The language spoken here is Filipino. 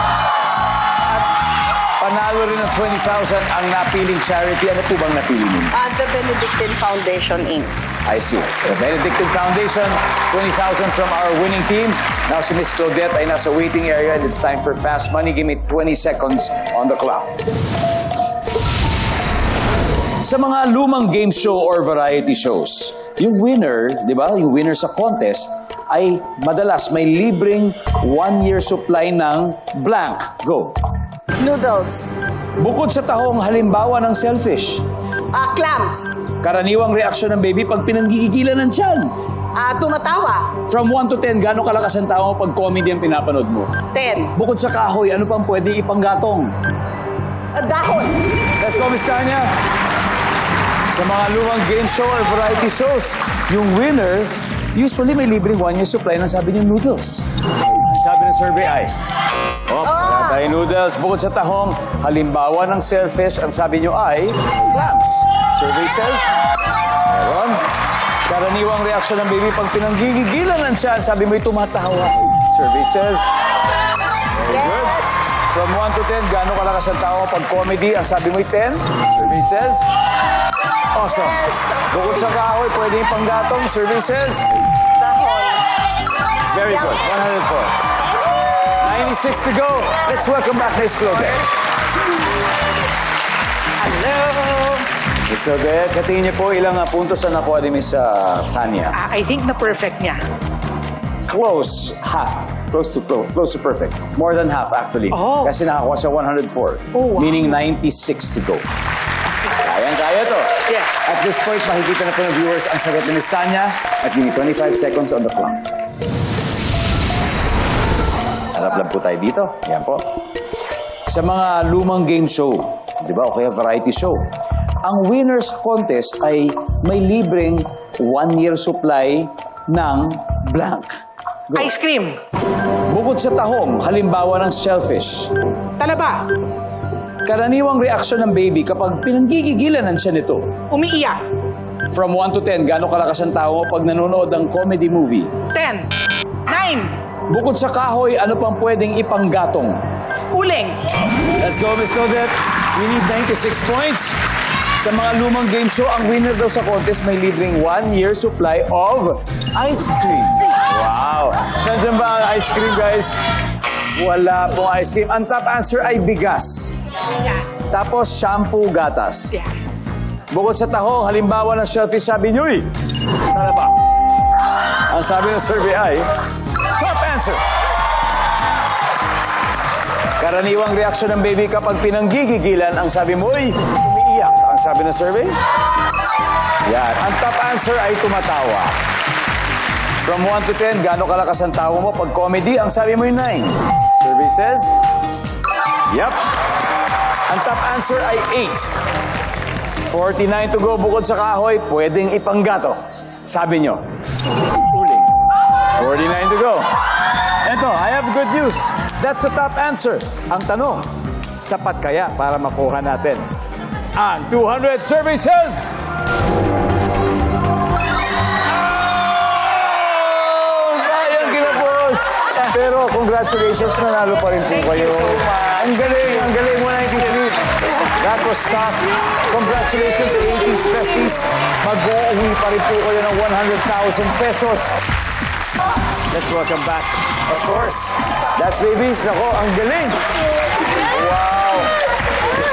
At panalo rin ng 20,000 ang napiling charity. Ano po bang napili ninyo? Uh, the Benedictine Foundation, Inc. I see. The Benedictine Foundation, 20,000 from our winning team. Now si Miss Claudette ay nasa waiting area and it's time for fast money. Give me 20 seconds on the clock. Sa mga lumang game show or variety shows, yung winner, di ba, yung winner sa contest, ay madalas may libreng one-year supply ng blank. Go. Noodles. Bukod sa tahong halimbawa ng selfish, Uh, clams. karaniwang reaksyon ng baby pag pinanggigigilan ng tiyan. Uh, tumatawa. From 1 to 10, gano'ng kalakas ang tao pag comedy ang pinapanood mo? 10. Bukod sa kahoy, ano pang pwede ipanggatong? Uh, dahon. Let's go, Miss Tanya! Sa mga lumang game show or variety shows, yung winner, usually may libreng one-year supply ng sabi niyo noodles. Ang sabi ng survey ay, Oh, wala tayong noodles. Bukod sa tahong, halimbawa ng shellfish, ang sabi niyo ay clams. Survey says, meron. Karaniwang reaksyon ng baby pag pinanggigigilan ng tiyan, sabi mo'y tumatawa. Survey says, very good. From 1 to 10, gaano kalakas ang tao pag comedy? Ang sabi mo'y 10. Survey says, awesome. Bukod sa kahoy, pwede yung panggatong. Says, Dahon. very good. 104. 96 to go. Let's welcome back Miss Claudette. Hello! Miss Claudette, sa tingin niyo po ilang uh, puntos na nakuha ni Miss uh, Tanya? Ah, I think na perfect niya. Close, half. Close to close, close to perfect. More than half actually. Oh. Kasi nakakuha siya 104. Oh, wow. Meaning 96 to go. Kayang-kaya to. Yes. At this point, makikita na po ng viewers ang sagot ni Miss Tanya at give me 25 seconds on the clock. Harap lang po tayo dito. Yan po. Sa mga lumang game show, di ba, o kaya variety show, ang winner's contest ay may libreng one-year supply ng blank. Go. Ice cream. Bukod sa tahong, halimbawa ng shellfish, Talaba. Karaniwang reaksyon ng baby kapag pinanggigigilan ng siya nito. Umiiyak. From 1 to 10, gaano kalakas ang tao pag nanonood ng comedy movie? 10. 9. Bukod sa kahoy, ano pang pwedeng ipanggatong? Uling. Let's go, Miss Claudette. We need 96 points. Sa mga lumang game show, ang winner daw sa contest may libreng one-year supply of ice cream. Wow! Nandiyan ba ang ice cream, guys? Wala pong ice cream. Ang top answer ay bigas. Tapos shampoo gatas. Yeah. Bukod sa tahong, halimbawa ng shellfish, sabi nyo'y, tara ba? Ang sabi ng survey ay, top answer. Karaniwang reaksyon ng baby kapag pinanggigigilan, ang sabi mo'y, umiiyak. Ang sabi ng survey? Yan. Ang top answer ay tumatawa. From 1 to 10, gaano kalakas ang tawa mo pag comedy? Ang sabi mo'y 9. Survey says, Yep. Ang top answer ay 8. 49 to go bukod sa kahoy, pwedeng ipanggato. Sabi nyo. Uling. 49 to go. Eto, I have good news. That's the top answer. Ang tanong, sapat kaya para makuha natin ang 200 services? Pero congratulations, nanalo pa rin po Thank kayo. you so much. Ang galing, ang galing, 193. That was tough. Congratulations, 80s besties. Mag-uuwi pa rin po kayo ng 100,000 pesos. Let's welcome back, of course. That's babies. Nako, ang galing. Wow.